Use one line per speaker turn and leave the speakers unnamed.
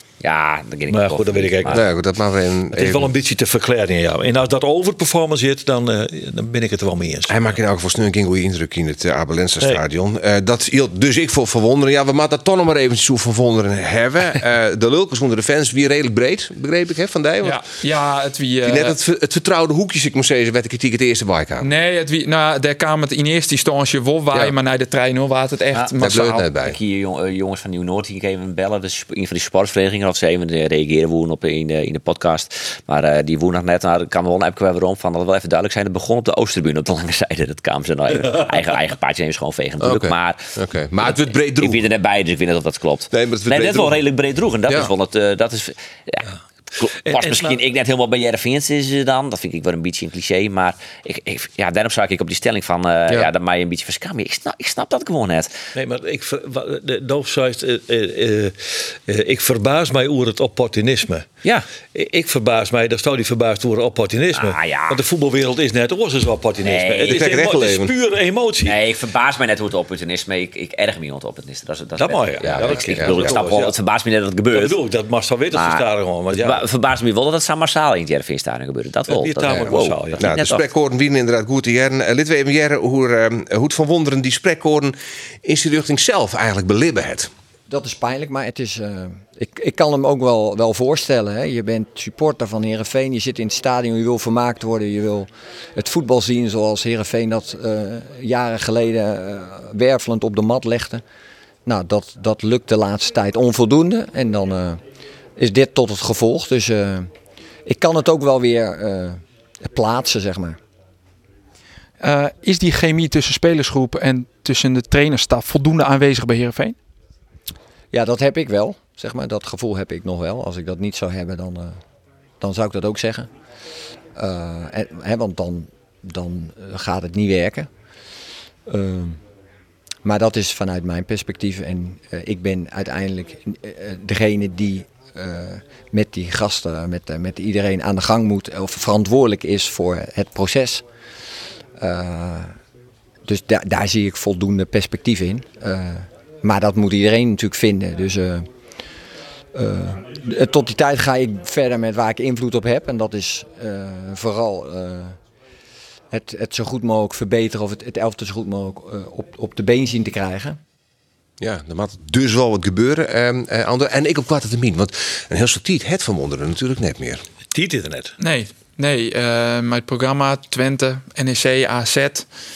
Ja, dat weet ik
Maar goed, dat weet ik
niet.
eigenlijk
Maar-
Nou goed, dat
Het is wel een beetje te verklaren in jou. En als dat overperformance zit, dan, eh, dan ben ik het er wel mee eens.
Hij maakt in elk geval snel een goede indruk in het uh, Abelensa stadion. Eh, dat hield dus ik voor verwonderen. Ja, we moeten dat toch nog maar even zo verwonderen hebben. Eh, de lulkers onder de fans weer redelijk breed, begreep ik, hè, van die. Want
Ja, ja, het wie.
die
eh,
net het, het vertrouwde hoekjes, ik moet zeggen, werd de kritiek het eerste bike aan.
Nee, het wie, nou, daar kwam het in eerste instantie wel waar,
Ja.
maar naar de trein hoor, was het echt
Ja, daar
Daar bleef
massaal.
het net bij.
Ik hier jong- jongens van Nieuw-Noord die ik even bellen. Dus een van die sportverenigingen. Of ze even eh, reageren woen op in de, in de podcast. Maar eh, die woensdag net, nou, dat kan wel een app waarom van. Dat wel even duidelijk zijn. Het begon op de Oosterbuur op de lange zijde. Dat kwam ze nou even. eigen, eigen paardje ze gewoon vegen natuurlijk. Maar,
Oké. Maar het wordt breed
ik
droeg.
weet er net bij, dus ik weet niet of dat klopt.
Nee, maar het
net wel redelijk breed droeg. En dat
Ja.
is wel het. eh, dat is, ja.
En- en-
misschien ik net helemaal bij Jereveen's is eh, dan. Dat vind ik wel een beetje een cliché. Maar ik, ik, ja, daarom zou ik op die stelling van... eh, ja. dat mij een beetje verschammen. Ik snap, ik snap dat gewoon net.
Nee, maar ik, de eh, ik verbaas mij over het opportunisme.
Ja.
Ik, ik verbaas mij, daar zou die verbaasd over opportunisme.
Ah, ja.
Want de voetbalwereld is net oorzaaks opportunisme.
Nee.
het,
Ik
is het is pure emotie.
Nee, ik verbaas mij net hoe het opportunisme. Ik, ik erg me niet opportunisme. Dat, is, dat, is
Dat mooi, ja. Ja,
ik,
dat
ik, bedoel, ik
dat
snap wel, het verbaast me net dat het
Dat
gebeurt.
bedoel ik, dat staan gewoon. Want ja,
ba- verbaast me wel dat het zo massaal in het Jereveen-stadion gebeurt. Dat wel. Dat,
massaal, ja.
dat ik
Nou, de spreekkoorden winnen inderdaad goed te jaren. Uh, Lid we even jaren hoe, hoe het van wonderen die spreekkoorden in zijn richting zelf eigenlijk belibben het.
Dat is pijnlijk, maar het is, eh, ik, ik kan hem ook wel, wel voorstellen. Hè. Je bent supporter van Herenveen, je zit in het stadion, je wil vermaakt worden, je wil het voetbal zien zoals Herenveen dat eh, jaren geleden eh, wervelend op de mat legde. Nou, dat, dat lukt de laatste tijd onvoldoende en dan is dit tot het gevolg. Dus ik kan het ook wel weer plaatsen, zeg maar.
Is die chemie tussen spelersgroep en tussen de trainerstaf voldoende aanwezig bij Heerenveen?
Ja, dat heb ik wel. Zeg maar. Dat gevoel heb ik nog wel. Als ik dat niet zou hebben, dan, eh, dan zou ik dat ook zeggen. Eh, want dan, dan eh, gaat het niet werken. Ehm, maar dat is vanuit mijn perspectief. En ik ben uiteindelijk degene die met die gasten, met, met iedereen aan de gang moet. Of verantwoordelijk is voor het proces. Dus da- daar zie ik voldoende perspectief in. Maar dat moet iedereen natuurlijk vinden. Dus eh, eh, tot die tijd ga ik verder met waar ik invloed op heb. En dat is eh, vooral eh, het, het zo goed mogelijk verbeteren of het, het zo goed mogelijk op, op de been zien te krijgen.
Ja, er moet dus wel wat gebeuren. ehm, eh, Ander. En ik op kwarte termijn. Want een heel stuk tijd het van Wonderen natuurlijk net meer.
Tiet is er net.
Nee, nee. eh maar het programma Twente, NEC, AZ.